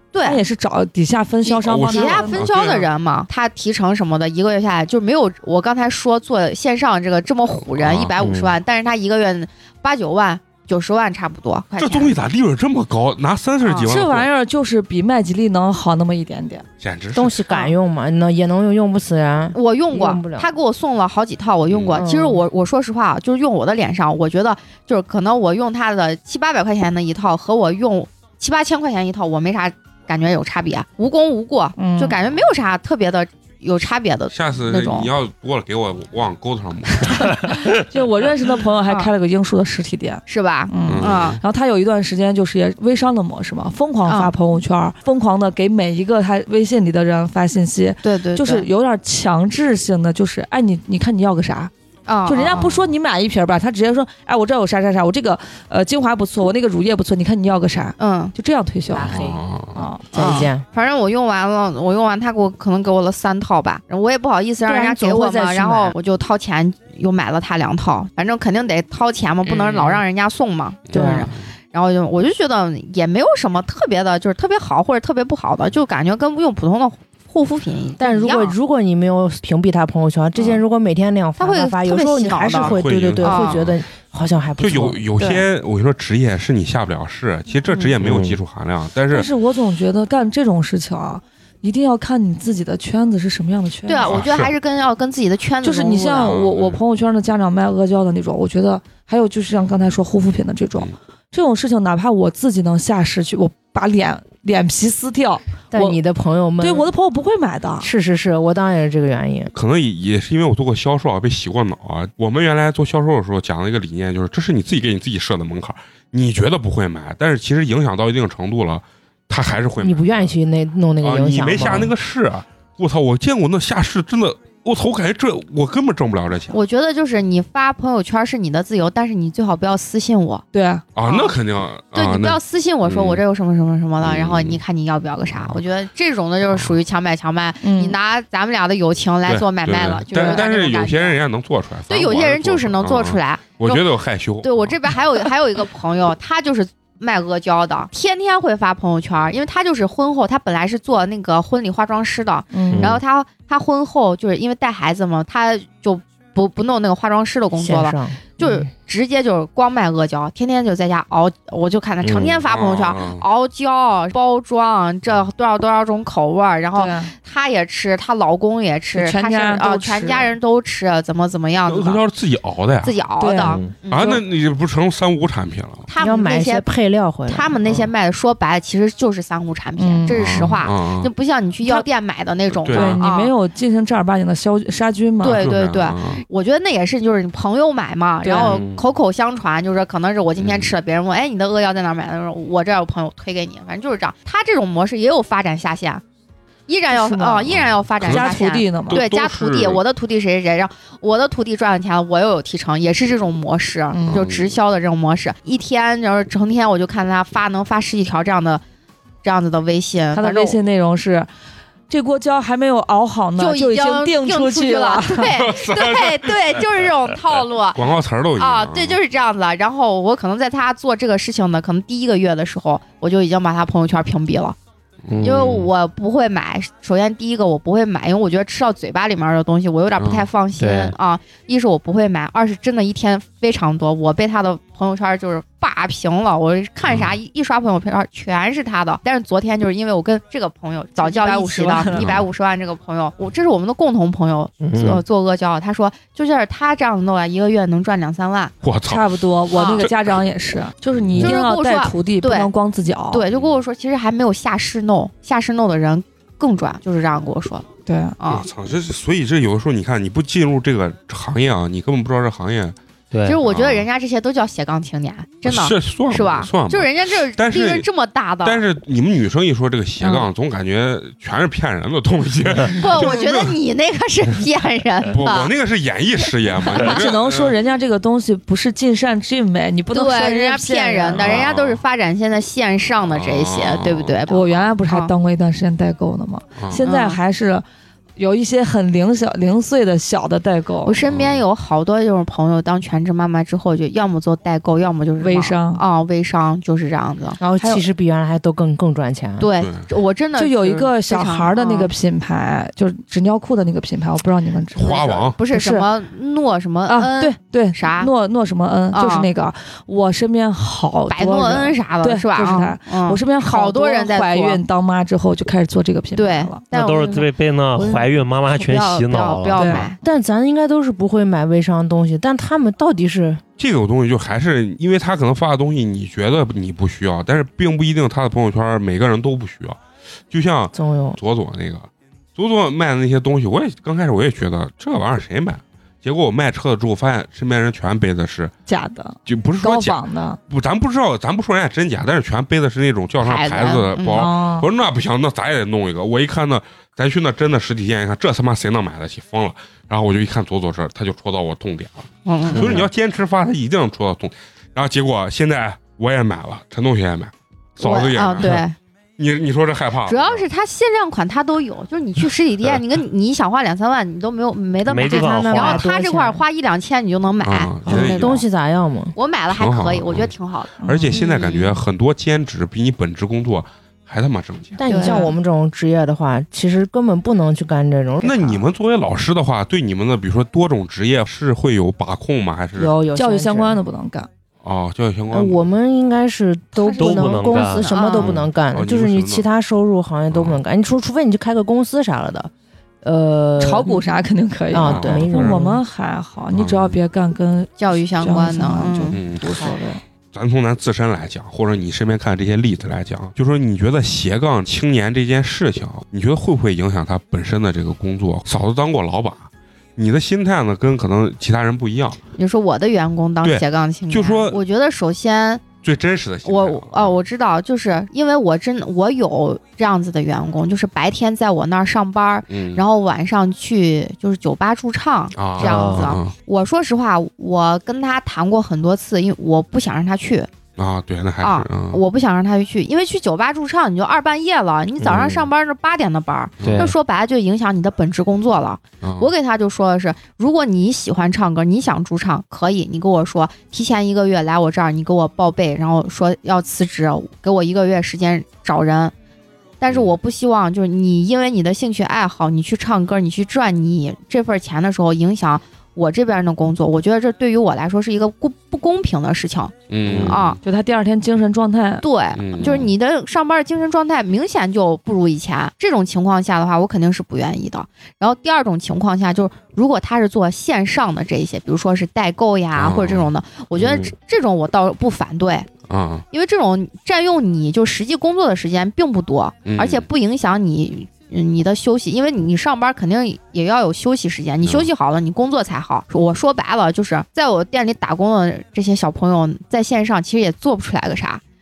对他，也是找底下分销商哦我帮是底下他弄的，分销的人嘛，他提成什么的，一个月下来就没有我刚才说做线上这个这么唬人，啊一百五十万，但是他一个月八九万、九十万差不多，快这钱东西咋利润这么高？拿三十哦几万的货，这玩意儿就是比麦吉利能好那么一点点。简直是东西敢用吗？那也能用，用不死嗯人。我用过用不了，他给我送了好几套，我用过。嗯其实我我说实话啊，就是用我的脸上，我觉得就是可能我用他的七八百块钱的一套和我用七八千块钱一套，我没啥感觉有差别，无功无过，嗯就感觉没有啥特别的有差别的。下次那种你要多了给我，我往钩子上抹。就我认识的朋友还开了个英树的实体店，是吧？嗯。嗯然后他有一段时间就是也微商的模式嘛，疯啊狂发朋友圈，疯狂的给每一个他微信里的人发信息，对对，就是有点强制性的，就是哎你你看你要个啥，啊，就人家不说你买一瓶吧，他直接说哎我这有啥啥啥，我这个呃精华不错，我那个乳液不错，你看你要个啥，嗯，就这样推销拉黑啊，啊。再见，反正我用完了，我用完他给我可能给我了三套吧，然后我也不好意思让对啊人家你总给我会再嘛，去然后买我就掏钱又买了他两套，反正肯定得掏钱嘛，不能嗯老让人家送嘛，就对是啊。然后就我就觉得也没有什么特别的，就是特别好或者特别不好的，就感觉跟用普通的护肤品一样。嗯但如果如果你没有屏蔽他朋友圈，这些人如果每天那样发他会发特发，别有时候你洗脑还是的会会对对影对，响会觉得好像还不就错。有有些我跟你说职业是你下不了市，其实这职业没有技术含嗯量，但但是是我总觉得干这种事情啊，一定要看你自己的圈子是什么样的圈子。对啊，我觉得是还是跟要跟自己的圈子就是你融入像的了我我嗯朋友圈的家长卖阿胶的那种，我觉得还有就是像刚才说护肤品的这种嗯这种事情，哪怕我自己能下市去，我把脸脸皮撕掉，但我你的朋友们对我的朋友不会买的。是是是，我当然也是这个原因。可能也也是因为我做过销售啊，被洗过脑啊。我们原来做销售的时候讲了一个理念，就是这是你自己给你自己设的门槛，你觉得不会买，但是其实影响到一定程度了，他还是会买。你不愿意去那弄那个啊，影你响吗，没下那个市啊。我操！我见过那下市真的我操，我感觉这我根本挣不了这钱我觉得就是你发朋友圈是你的自由，但是你最好不要私信我，对啊，啊，那肯定啊，哦对你不那要私信我说嗯我这有什么什么什么了，嗯然后你看你要不要个啥？我觉得这种的就是属于强买强卖，嗯你拿咱们俩的友情来对做买卖了。对就但但这种是有感些觉人人家能做出来，对有些人就是能做出来。啊来。我觉得我啊害羞。对我这边还有还有一个朋友，他就是卖阿胶的，天天会发朋友圈，因为他就是婚后，他本来是做那个婚礼化妆师的，嗯然后他他婚后就是因为带孩子嘛，他就不不弄那个化妆师的工作线了，上嗯就是直接就是光卖阿胶，天天就在家熬，我就看他成天发朋友圈。啊熬胶、包装，啊这多少多少种口味儿，然后嗯对啊她也吃，她老公也吃，全她是家啊、人都全吃家人都吃，啊怎么怎么样那子核的，桃是自己熬的呀自？己熬对的。啊嗯啊，嗯那你不成三无产品了？他你要们买那一些些配料回来。嗯他们嗯那些卖的，说白了其实就是三无产品，嗯这是实话，啊就不像你去药店买的那种对了对你啊没。有进行正儿八经的消杀菌嘛？对对对啊啊我觉得那也是，就是你朋友买嘛，对然后嗯口口相传，就是可能是我今天嗯吃了，别人问，哎，你的阿胶在哪儿买的？我说我这儿有朋友推给你，反正就是这样。他这种模式也有发展下线，依然要是吗啊、依然要发展加下徒线。弟呢嘛？对，都加是徒弟，我的徒弟谁谁谁，然后我的徒弟赚了钱了，我又有提成，也是这种模式，嗯就直销的这种模式。一天就是成天，我就看他发能发十几条这样的，这样子的微信，他的反正微信内容是：这锅胶还没有熬好呢，就就已经定出去了。。 对对对，就是这种套路。广告词儿都一样啊，对，就是这样子。然后我可能在他做这个事情的可能第一个月的时候，我就已经把他朋友圈屏蔽了，嗯因为我不会买。首先第一个我不会买，因为我觉得吃到嘴巴里面的东西我有点不太放心、嗯啊。一是我不会买，二是真的一天非常多，我被他的朋友圈就是霸屏了。我看啥一一刷朋友圈全是他的。但是昨天就是因为我跟这个朋友早教一起 的一150百五十万这个朋友，我这是我们的共同朋友嗯做做阿胶，他说就是他这样弄啊，一个月能赚两三万。我操，差不多，我那啊个家长也是，就是你一定要带徒弟，就是跟不我说能光自己熬。对，就跟我嗯说，其实还没有下市弄，下市弄的人更赚，就是这样跟我说的对，我啊。操，这是所以这有的时候你看，你不进入这个行业啊，你根本不知道这行业对其实我觉得人家这些都叫斜杠青年，真的啊是算是吧？算就人家这但利是润这么大的，但是你们女生一说这个斜杠，总感觉全是骗人的东西。不，我觉得你那个是骗人不，我的。那个是演艺事业 嘛，你你 只这能说人家这个东西不是尽善尽美，你不能说对，人家骗骗人的，啊人家都是发展现在线上的这些，啊对不对？我原来不是嗯还当过一段时间代购呢吗？啊现在还是有一些很零小零碎的小的代购我，身嗯边有好多这种朋友，当全职妈妈之后，就要么做代购，要么就是微忙商啊，微商就是这样子。然后还有其实比原来还都更更赚钱。啊对，嗯对这我真的就有一是个非小常孩儿的那啊个品牌，就是纸尿裤的那个品牌，我不知道你们知道花王不是不什是么诺什么啊？恩，对对，呃啥诺诺什么恩，啊就是那个。我身边好百多诺人恩啥的，对是吧？就是啊嗯我身边好多多人在怀做孕当妈之后就开始做这个品牌对了。，但那都是被被那怀孕妈妈群洗脑不要了。不要对买，但咱应该都是不会买微商的东西，但他们到底是这个东西就还是因为他可能发的东西，你觉得你不需要，但是并不一定他的朋友圈每个人都不需要。就像总有左左那个，左左卖的那些东西，我也刚开始我也觉得这玩意儿谁买？结果我卖车了之后，发现身边人全背的是，假的，就不是说高假，仿的不，咱不知道，咱不说人家真假，但是全背的是那种叫上牌子牌子的嗯包。啊我，说那不行，那咱也得弄一个。我一看那，咱去那真的实体店一看，这他妈谁能买得起？疯了！然后我就一看左左这儿，他就戳到我痛点了。 嗯所以你要坚持发，他一定能戳到痛点。然后结果现在我也买了，陈同学也买，嫂子也我买。啊，对， 你你说这害怕吗？啊主要是它限量款它都有，就是你去实体店，你跟你想花两三万，你都没有没得买没，地方花然后它这块儿花一两千你就能买嗯，就是这那有东种。西咋样嘛？我买了还挺好可以，的嗯我觉得挺好的。嗯而且现在感觉很多兼职比你本职工作还他妈挣钱。但你对啊像我们这种职业的话，其实根本不能去干这嗯种。那你们作为老师的话，对你们的比如说多种职业是会有把控吗？还是有有教育限相制关的不能干，哦，教育相呃，关吗？我们应该是都都不不啊能，能公干司什么都不能干嗯哦，就是你你们什么哦其他收入行业都不能干。你除除非你去开个公司啥了的，呃，炒股啥肯定可以啊，啊对，没嗯准我们还好，你只嗯要别干跟 教育相关的教育相，关就嗯，嗯，无所谓。咱从咱自身来讲，或者你身边看这些例子来讲，就说你觉得斜杠青年这件事情，你觉得会不会影响他本身的这个工作？嫂子当过老板，你的心态呢，跟可能其他人不一样。你说我的员工当对斜杠青年，就说我觉得首先最真实的心态啊我哦，我知道，就是因为我真的我有这样子的员工，就是白天在我那儿上班儿，嗯，然后晚上去就是酒吧驻唱。啊这样子啊我说实话，我跟他谈过很多次，因为我不想让他去，啊，对，那还是啊嗯我不想让他去，因为去酒吧驻唱你就二半夜了，你早上嗯上班是八点的班儿，对这、说白了就影响你的本职工作了。啊我给他就说的是，如果你喜欢唱歌，你想驻唱，可以，你跟我说，提前一个月来我这儿，你给我报备，然后说要辞职，给我一个月时间找人。但是我不希望就是你因为你的兴趣爱好，你去唱歌，你去赚你这份钱的时候，影响我这边的工作。我觉得这对于我来说是一个不不公平的事情。嗯啊，就他第二天精神状啊态，对，嗯就是你的上班的精神状态明显就不如以前。这种情况下的话，我肯定是不愿意的。然后第二种情况下，就是如果他是做线上的这一些，比如说是代购呀、哦或者这种的，我觉得嗯这这种我倒不反对，啊，因为这种占用你就实际工作的时间并不多，嗯而且不影响你。嗯你的休息，因为你你上班肯定也要有休息时间，嗯你休息好了，你工作才好。我说白了，就是在我店里打工的这些小朋友，在线上其实也做不出来个啥，